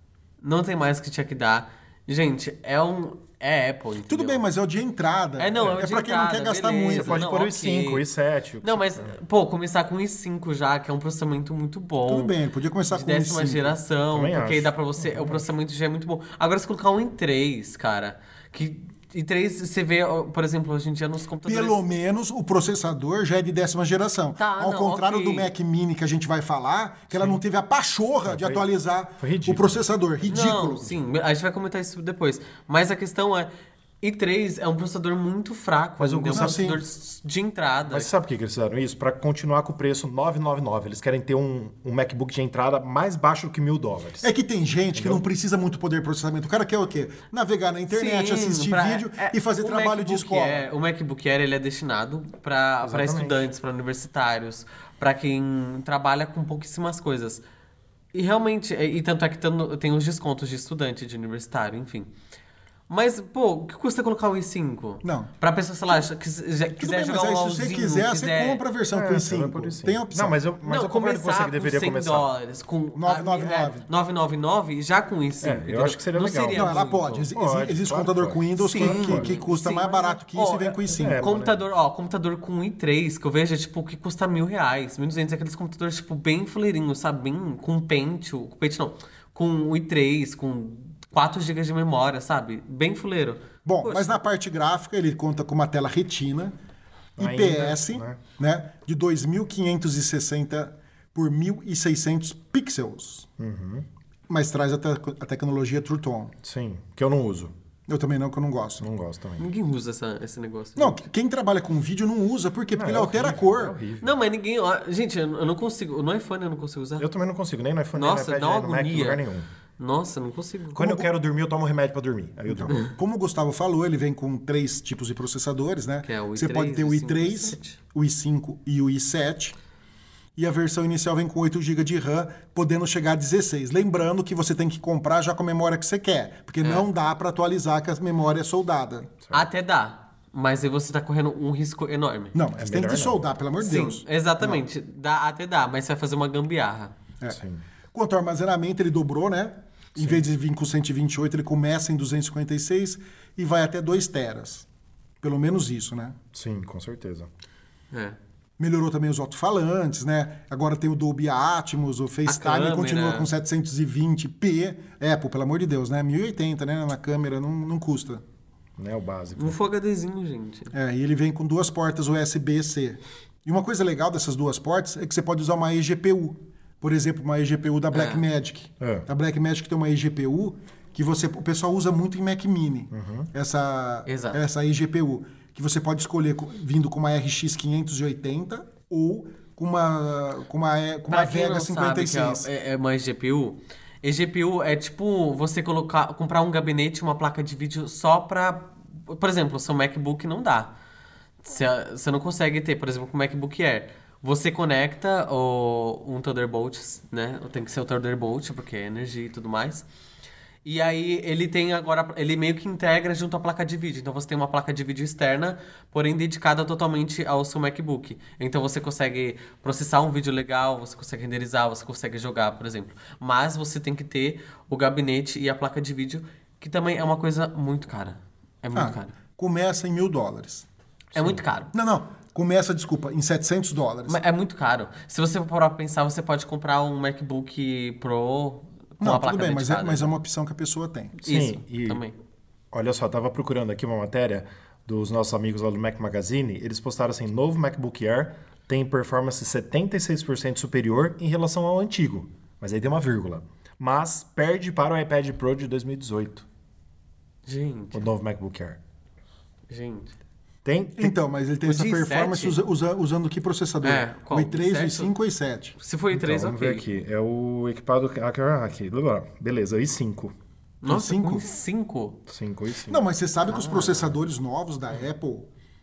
Não tem mais o que tinha que dar. Gente, é um. É Apple. Entendeu? Tudo bem, mas é o de entrada. É, não, é o é de pra quem não quer entrada, gastar beleza. muito. Você pode Não, pôr o ok. i5, o i7. o que Não, você É. mas, pô, começar com o i5 já, que é um processamento muito bom. Tudo bem, ele podia começar de com décima um i5. geração, Também porque aí acho. dá pra você. o processamento já é muito bom. Agora, se colocar um em 3, cara, que em 3 você vê, ó, por exemplo, hoje em dia nos computadores. Pelo menos o processador já é de décima geração. Tá, Ao não, contrário do ok. Mac Mini que a gente vai falar, que ela não teve a pachorra de foi- atualizar foi ridículo. o processador. Ridículo. Não, sim, a gente vai comentar isso depois. Mas a questão é. i3 é um processador muito fraco, Mas o ainda, é um Gustavo, sim. processador de entrada. Mas sabe por que que eles fizeram isso? Pra continuar com o preço 999. Eles querem ter um, um MacBook de entrada mais baixo do que mil dólares. É que tem gente que não precisa muito poder de processamento. O cara quer o quê? Navegar na internet, Sim, assistir pra- vídeo é, e fazer o trabalho de MacBook é, escola. Air- o MacBook Air ele é destinado para Exatamente. estudantes, para universitários, para quem trabalha com pouquíssimas coisas. E realmente, e, e tanto é que tando- tem os descontos de estudante, de universitário, enfim. Mas, pô, o que custa colocar o i5? Não. Pra pessoa, sei lá, que se- já- Tudo quiser bem, jogar mas aí um se você LOLzinho, quiser, você quiser- compra a versão É, com você vai por i5. isso. Tem a opção. Não, mas eu, mas não, eu concordo com começar você com que deveria 100 começar. dólares, com... 999. é, 999, já com i5. É, eu entendeu? acho que seria Não legal. seria Não, ela muito. pode. Exi- Pode, existe claro, computador pode. com Windows que- Sim, que, que pode. custa Sim, mais mas- barato que isso ó, e vem com né? i5. é, Computador, ó, computador com i3, que eu vejo, é, tipo, que custa mil reais, mil duzentos, aqueles computadores, tipo, bem fuleirinhos, sabe? Bem com Pentium, com Pentium não, com i3, com 4 GB de memória, sabe? Bem fuleiro. Bom, Poxa, mas na parte gráfica ele conta com uma tela retina, Ainda, IPS, né? né, de 2560 por 1600 pixels. Uhum. Mas traz a, te- a tecnologia True Tone. Sim, que eu não uso. Eu também não, que eu não gosto. Não gosto também. Ninguém usa essa- esse negócio. Não, gente. qu- quem trabalha com vídeo não usa, por quê? Porque Ah, é ele altera horrível, a é cor. horrível. Não, mas ninguém... ó, gente, eu eu não consigo... No iPhone eu não consigo usar. Eu também não consigo, nem no iPhone, Nossa, nem no dá uma iPad, nem no Mac, em agonia. é? lugar nenhum. Nossa, eu não consigo. Quando eu quero dormir, eu tomo remédio pra dormir. Aí eu durmo. Como o Gustavo falou, ele vem com três tipos de processadores, né? Que é o Você i3, pode ter o o i5, i3, o i5 e o i7. E a versão inicial vem com 8 GB de RAM, podendo chegar a 16. Lembrando que você tem que comprar já com a memória que você quer, É. porque não dá para atualizar com a memória é soldada. Até dá, mas aí você tá correndo um risco enorme. Não, você tem É melhor que não. soldar, pelo amor de Sim, Deus. exatamente. Dá, até dá, mas você vai fazer uma gambiarra. É. Sim. Quanto ao armazenamento, ele dobrou, né? Em vez de vir com 128, ele começa em 256 e vai até 2 teras. Pelo menos isso, né? Sim, com certeza. É. Melhorou também os alto-falantes, né? Agora tem o Dolby Atmos, o FaceTime câmera. continua com 720p. Apple, pelo amor de Deus, né? 1080, né? Na câmera, não, não custa. Né, o básico. Um Full HDzinho, gente. É, e ele vem com duas portas USB-C. E uma coisa legal dessas duas portas é que você pode usar uma eGPU. Por exemplo, uma eGPU da Blackmagic. É. A Blackmagic tem uma eGPU que você, o pessoal usa muito em Mac Mini. Essa, Exato. essa eGPU. Que você pode escolher co- vindo com uma RX 580 ou com uma, com uma, eh, com uma Pra quem Vega não sabe 56. que é, é uma EGPU, EGPU é tipo você colocar, comprar um gabinete, uma placa de vídeo só pra... Por exemplo, seu MacBook não dá. Você você não consegue ter, por exemplo, com o MacBook Air. Você conecta o, um Thunderbolt, né? Tem que ser o Thunderbolt, porque é energia e tudo mais. E aí ele tem agora, ele meio que integra junto à placa de vídeo. Então você tem uma placa de vídeo externa, porém dedicada totalmente ao seu MacBook. Então você consegue processar um vídeo legal, você consegue renderizar, você consegue jogar, por exemplo. Mas você tem que ter o gabinete e a placa de vídeo, que também é uma coisa muito cara. É muito Ah, cara. começa em mil dólares. É muito caro. Não, não. Começa, desculpa, em 700 dólares. Mas é muito caro. Se você for parar pra pensar, você pode comprar um MacBook Pro com não, a tudo placa então. bem, mas é, dedicada. mas é uma opção que a pessoa tem. Isso, Sim, e- também. Olha só, tava procurando aqui uma matéria dos nossos amigos lá do Mac Magazine, eles postaram assim: novo MacBook Air tem performance 76% superior em relação ao antigo. Mas aí tem uma vírgula. Mas perde para o iPad Pro de 2018, o Gente, novo MacBook Air. gente. Tem, tem Então, mas ele tem O essa de performance i7? usa- usa- usando que processador? É, qual? o i3, o i7? i5 ou o i7? Se for Então, i3, vamos ok. ver aqui. É o equipado. Aqui, aqui. blá, blá. Beleza, i5. Nossa, Cinco? 5? 5? 5, i5. Não, mas você sabe Ah. que os processadores novos da Apple